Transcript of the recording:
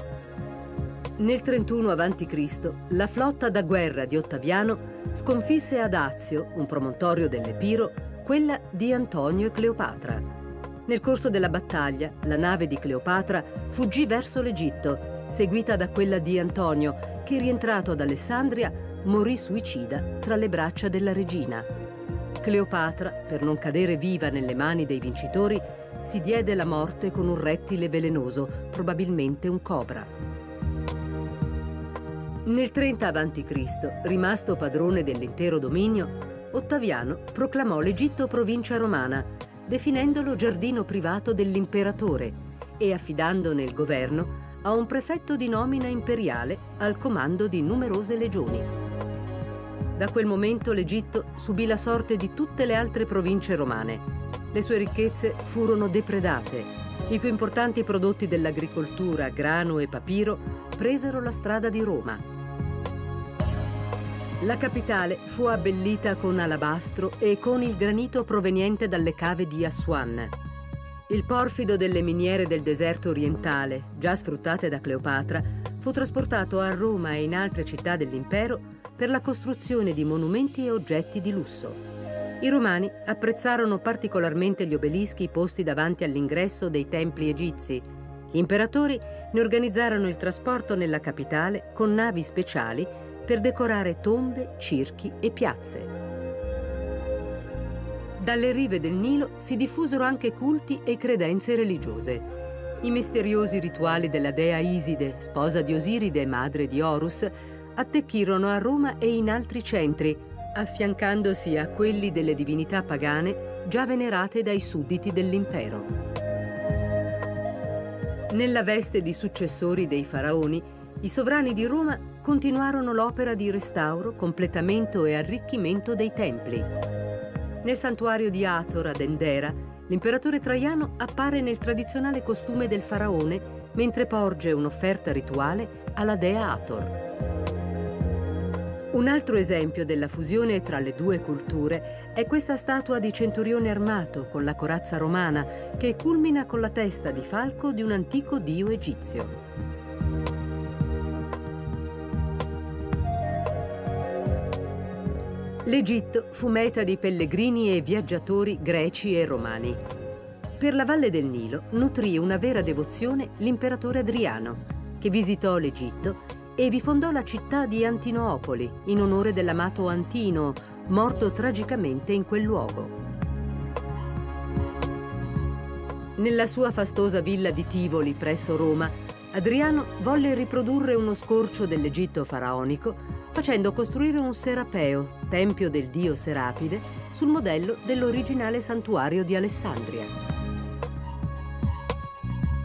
Nel 31 a.C. la flotta da guerra di Ottaviano sconfisse ad Azio, un promontorio dell'Epiro, quella di Antonio e Cleopatra. Nel corso della battaglia, la nave di Cleopatra fuggì verso l'Egitto, seguita da quella di Antonio, che rientrato ad Alessandria morì suicida tra le braccia della regina. Cleopatra, per non cadere viva nelle mani dei vincitori, si diede la morte con un rettile velenoso, probabilmente un cobra. Nel 30 a.C., rimasto padrone dell'intero dominio, Ottaviano proclamò l'Egitto provincia romana, definendolo giardino privato dell'imperatore e affidandone il governo a un prefetto di nomina imperiale al comando di numerose legioni. Da quel momento l'Egitto subì la sorte di tutte le altre province romane. Le sue ricchezze furono depredate. I più importanti prodotti dell'agricoltura, grano e papiro, presero la strada di Roma. La capitale fu abbellita con alabastro e con il granito proveniente dalle cave di Aswan. Il porfido delle miniere del deserto orientale, già sfruttate da Cleopatra, fu trasportato a Roma e in altre città dell'impero per la costruzione di monumenti e oggetti di lusso. I romani apprezzarono particolarmente gli obelischi posti davanti all'ingresso dei templi egizi. Gli imperatori ne organizzarono il trasporto nella capitale con navi speciali per decorare tombe, circhi e piazze. Dalle rive del Nilo si diffusero anche culti e credenze religiose. I misteriosi rituali della dea Iside, sposa di Osiride e madre di Horus, attecchirono a Roma e in altri centri, affiancandosi a quelli delle divinità pagane già venerate dai sudditi dell'impero. Nella veste di successori dei faraoni, i sovrani di Roma continuarono l'opera di restauro, completamento e arricchimento dei templi. Nel santuario di Ator ad Endera, l'imperatore Traiano appare nel tradizionale costume del faraone mentre porge un'offerta rituale alla dea Ator. Un altro esempio della fusione tra le due culture è questa statua di centurione armato con la corazza romana che culmina con la testa di falco di un antico dio egizio. L'Egitto fu meta di pellegrini e viaggiatori greci e romani. Per la valle del Nilo nutrì una vera devozione l'imperatore Adriano, che visitò l'Egitto e vi fondò la città di Antinoopoli in onore dell'amato Antino, morto tragicamente in quel luogo. Nella sua fastosa villa di Tivoli presso Roma, Adriano volle riprodurre uno scorcio dell'Egitto faraonico facendo costruire un serapeo, tempio del dio Serapide, sul modello dell'originale santuario di Alessandria.